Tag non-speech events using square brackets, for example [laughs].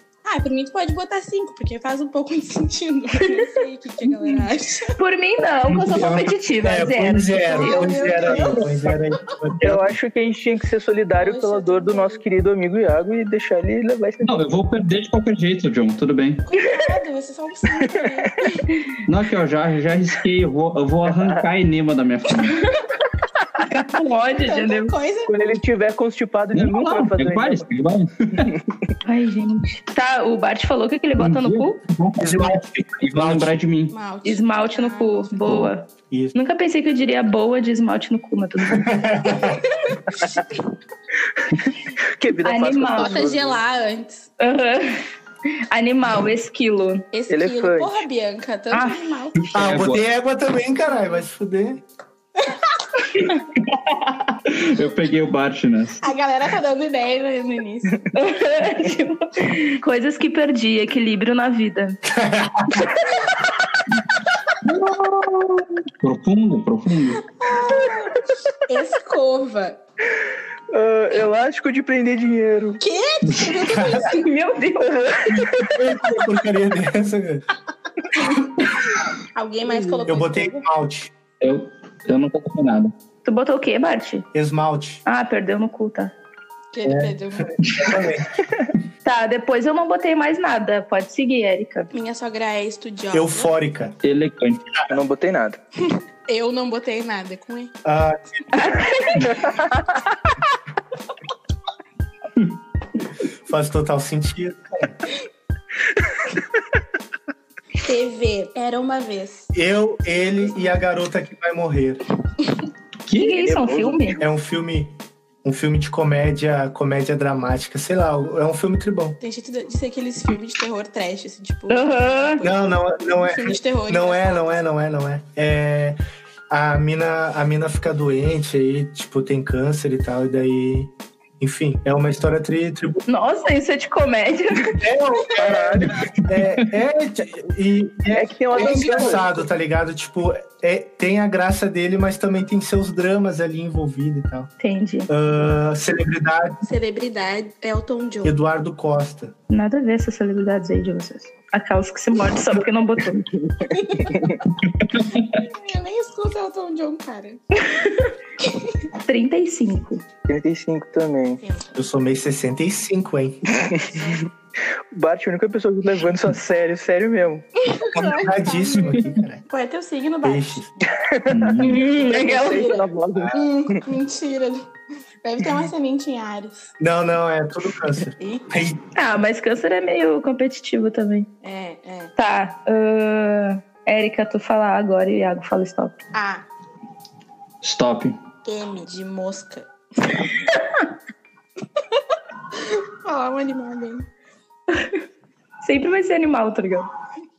Ah, pra mim tu pode botar cinco, porque faz um pouco de sentido. Eu não sei o que, que a [laughs] galera acha. Por mim, não, que eu sou competitiva. É, zero. põe zero, Eu- põe zero aí, põe zero aí. Eu acho que a gente tinha que ser solidário Poxa, é pela dor do nosso querido amigo Iago e deixar ele levar esse Não, eu vou perder de qualquer jeito, John. Tudo bem. Coitado, você só [laughs] um cinco. Né? [laughs] Não, aqui, ó, já, já risquei. Eu vou, eu vou arrancar a enema da minha família. ficar com ódio, entendeu? Tanta coisa. Quando ele tiver constipado, ele Não, nunca não, vai fazer tem vários, isso. tem vários. Ai, gente. Tá, o Bart falou que, é que ele bota no cu? Esmalte. E vão lembrar de mim. Malte. Esmalte no cu. Boa. Isso. Nunca pensei que eu diria boa de esmalte no cu, mas tudo [laughs] bem. Que vida fácil. Animal. com Bota pessoas, né? gelar antes. Aham. Animal, [laughs] esquilo. Esse Elefante. quilo. Porra, Bianca, tanto Ah. animal. Ah, eu Égua. botei égua também, caralho. Vai se fuder. Eu peguei o Bart né? nessa. A galera tá dando ideia no início. Tipo, Coisas que perdi, equilíbrio na vida. Profundo, profundo. Escova. Ah, elástico de prender dinheiro. [laughs] Meu Deus. Que porcaria dessa, cara? Alguém mais colocou. Eu botei escova? esmalte. Eu, eu não coloquei nada. Tu botou o quê, Bart? Esmalte. Ah, perdeu no cu, tá. Que É. ele perdeu. Tá, depois eu não botei mais nada. Pode seguir, Érica. Minha sogra é estudiosa. Eufórica. Elegante. Eu não botei nada. Eu não botei nada com ele. Ah, [laughs] faz total sentido. TV. Era uma vez. Eu, ele e a garota que vai morrer. O que Que? é isso? É um Depois- filme? É um filme, um filme de comédia, comédia dramática, sei lá, é um filme tribão. Tem jeito de ser aqueles filmes de terror trash, assim, tipo. Aham. Não, não, não é. Filme de terror. né? Não é, engraçado. não é, não é, não é. É a mina, a mina fica doente aí, tipo, tem câncer e tal e daí, enfim, é uma história tri, tri Nossa, isso é de [laughs] comédia. Caralho. é, é, t- e é, É que tem uma é dança. engraçado, tá ligado? Tipo, é, tem a graça dele, mas também tem seus dramas ali envolvidos e tal. Entendi. Ah, celebridade Celebridade. Elton John. Eduardo Costa. Nada a ver essas celebridades aí de vocês. Aquelas que se mordem só porque não botou. Eu nem escuto Elton John, cara. 35. 35 também. Eu sou meio 65, hein? O Bart é a única pessoa que tá levando isso a sério, sério mesmo. Complicadíssimo aqui, [laughs] cara. Qual é teu signo, Bart? Peixes. Hum, Hum, É um legal. Sei que tá ela volta. Hum, [laughs] mentira. Deve ter uma semente em Ares. Não, não, é tudo câncer. Ih, Ah, mas câncer é meio competitivo também. É, é. Tá. ahn, Érica, tu fala A agora e o Iago fala stop. A. Stop. M de [laughs] mosca. Falar um animal bem. Sempre vai ser animal, tá ligado?